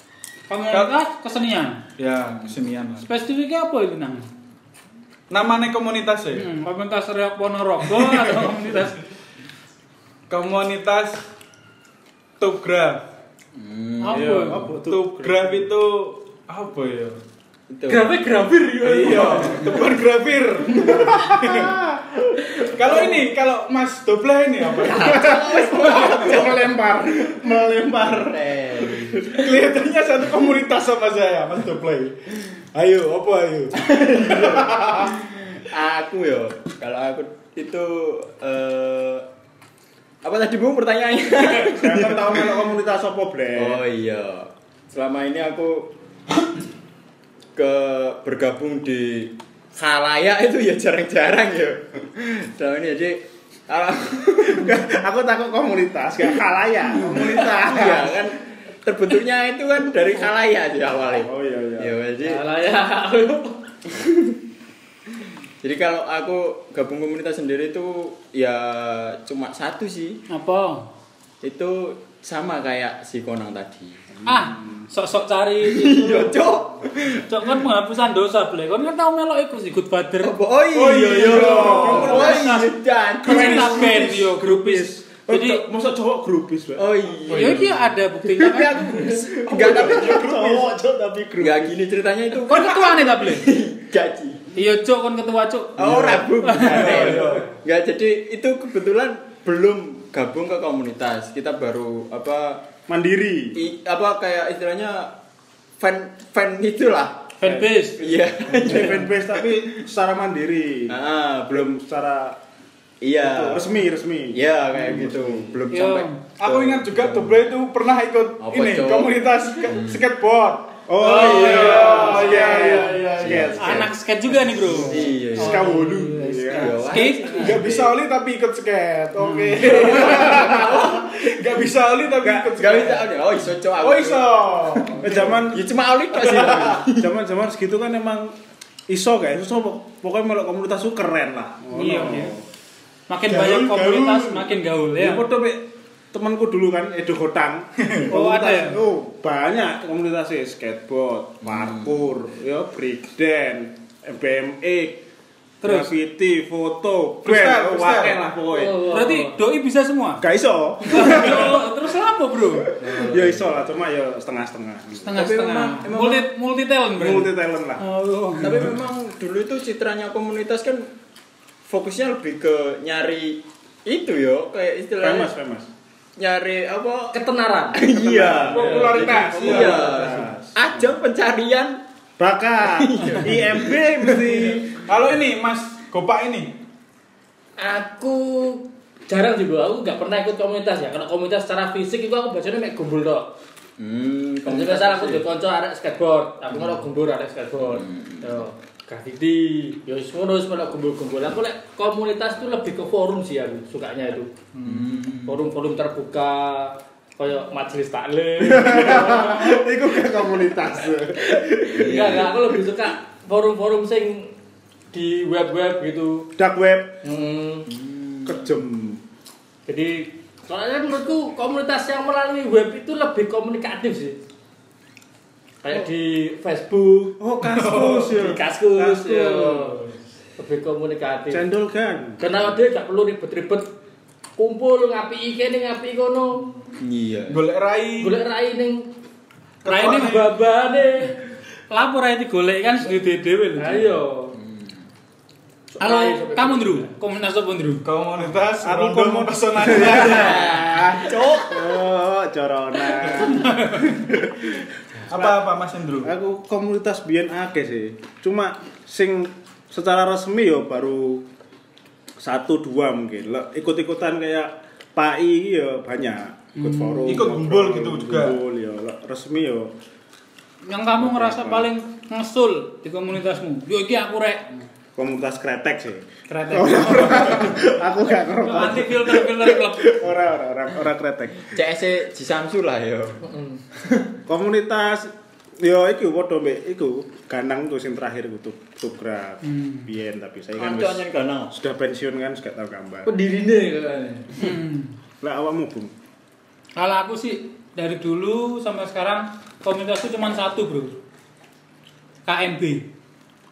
Komunitas kesenian. ya kesenian lah Spesifiknya apa itu nang? namanya komunitas ya Hmm, komunitas Reok Ponorogo atau komunitas komunitas Tubgraf apa? Iya, itu? Tubgraf itu apa ya Itu. Grafik grafir iya tebar grafir kalau ini kalau Mas Dobla ini apa melempar melempar Keren. kelihatannya satu komunitas sama saya Mas Dobla ini. ayo apa ayo aku yo kalau aku itu eh apa tadi bu pertanyaannya Jangan kan tahu kalau komunitas apa, Bre. Oh iya. Selama ini aku ke bergabung di khalayak itu ya jarang-jarang ya. Selama ini jadi kalau Aku takut komunitas, gak kalah ya. Komunitas. ya kan terbentuknya itu kan dari khalayak sih awalnya. Oh iya iya. Ya jadi Salah ya. jadi kalau aku gabung komunitas sendiri itu ya cuma satu sih. Apa? Itu sama kayak si Konang tadi. Ah, sok-sok cari itu. Yo, Cok. Cok kan penghapusan dosa boleh. Kon kan tau melok iku si Good Father. Oh iya iya. Oh iya. Kan dan- band yo grupis. Jadi Jadi masa Oh, cowok grupis, Bre. Oh iya. ya iki ada buktinya tapi kan. aku enggak tapi Cowok, cowok tapi grupis. iya, enggak gini ceritanya itu Kon ketuane ta boleh? gaji Iya Cok kon ketua Cok. ora bu Oh, iya, enggak jadi itu kebetulan belum gabung ke komunitas kita baru apa Mandiri. i- apa kayak istilahnya fan fan itulah Fanbase. iya Jadi fanbase tapi secara mandiri. ah belum Secara itu, iya resmi resmi. iya kayak gitu belum Iya. sampai aku ingat juga Dobla itu pernah ikut Apa, ini Cok? komunitas sk- skateboard Hmm. Oh, iya. iya iya iya. Skate. Anak skate juga nih, Bro. iya iya. Skawolu. Iya. Iya, wah. Skate. Gak bisa oli tapi ikut skate, oke. Hmm. Gak bisa oli tapi ikut Gak skate. bisa oh iso cowok Oh iso. Eh, zaman Iya, ya cuma oli tok sih zaman zaman segitu kan emang iso guys, iso pok- pokoknya melok komunitas itu keren lah. Iya. iya. Makin Gaul, banyak komunitas, gaul. makin gaul ya. Ya, Iya, foto temanku dulu kan Edo Kotang. Oh, ada ya? Oh, banyak komunitasnya skateboard, parkour, ya break dance, BMX, Terus? graffiti, foto, Freestyle, band, oh, freestyle. wakil lah pokoknya. Berarti doi bisa semua. Gak iso. Iya. Loh, Terus apa, Bro? ya iso lah, cuma ya setengah-setengah. Setengah-setengah. memang- Multi multi talent, Bro. Multi talent lah. Oh. tapi memang dulu itu citranya komunitas kan fokusnya lebih ke nyari itu yo kayak istilahnya Famous, famous. nyari apa Ketenaran. iya Popularitas. iya ajang pencarian Bakat, IMB mesti. Kalau ini Mas Gopak ini. Aku jarang juga aku nggak pernah ikut komunitas ya. Kalau komunitas secara fisik itu aku biasanya mek gumbul tok. hmm Jadi misal aku di konco arek skateboard, aku kalau gumbul arek skateboard. Yo, graffiti, yo wis ngono wis melok gumbul-gumbul. Aku lek komunitas itu lebih ke forum sih aku sukanya itu. Forum-forum terbuka kayak majelis taklim. Iku ke komunitas. Enggak, enggak, aku lebih suka forum-forum sing di web-web gitu. Dark web Hmm. kejem. Jadi soalnya menurutku komunitas yang melalui web itu lebih komunikatif sih. Kayak di Facebook, Oh, kaskus Oh. ya. di Kaskus, Kaskus. ya. Lebih komunikatif. Cendol kan. Karena dia nggak perlu ribet-ribet kumpul ngapi kene ngapi kono, iya Golek rai. golek rai ning Rai ning babane. Lapor ae digolek kan sendiri dhewe lho. Ayo. Halo, Rai sampai- kamu Ndru. Komunitas apa Ndru? Komunitas Aku aku komun- komunitas Cok. Oh, corona. Apa apa Mas Endru? Aku komunitas biyen akeh sih. Cuma sing secara resmi yo baru satu dua mungkin. Lek Ikut-ikutan kayak PAI iki yo banyak. Ikut forum. Ikut gumbul gitu juga. Gumbul yo Lek resmi ya yo. Yang kamu ngerasa paling ngesul di komunitasmu. Yo iki aku rek. Komunitas kretek sih. Kretek. Aku gak ngerokok. Anti filter filter klub. Ora ora ora ora kretek. CS E Jisamsu lah yo komunitas yo iku padha mbek iku ganang tuh sing terakhir ku tuh tugraf Hmm. biyen tapi saya kan kancan yang wis, ganang sudah pensiun kan sudah tahu gambar Pendirine katanya. Hmm. lah awakmu bung Kalau aku sih dari dulu sampai sekarang komunitasku cuma satu bro KMB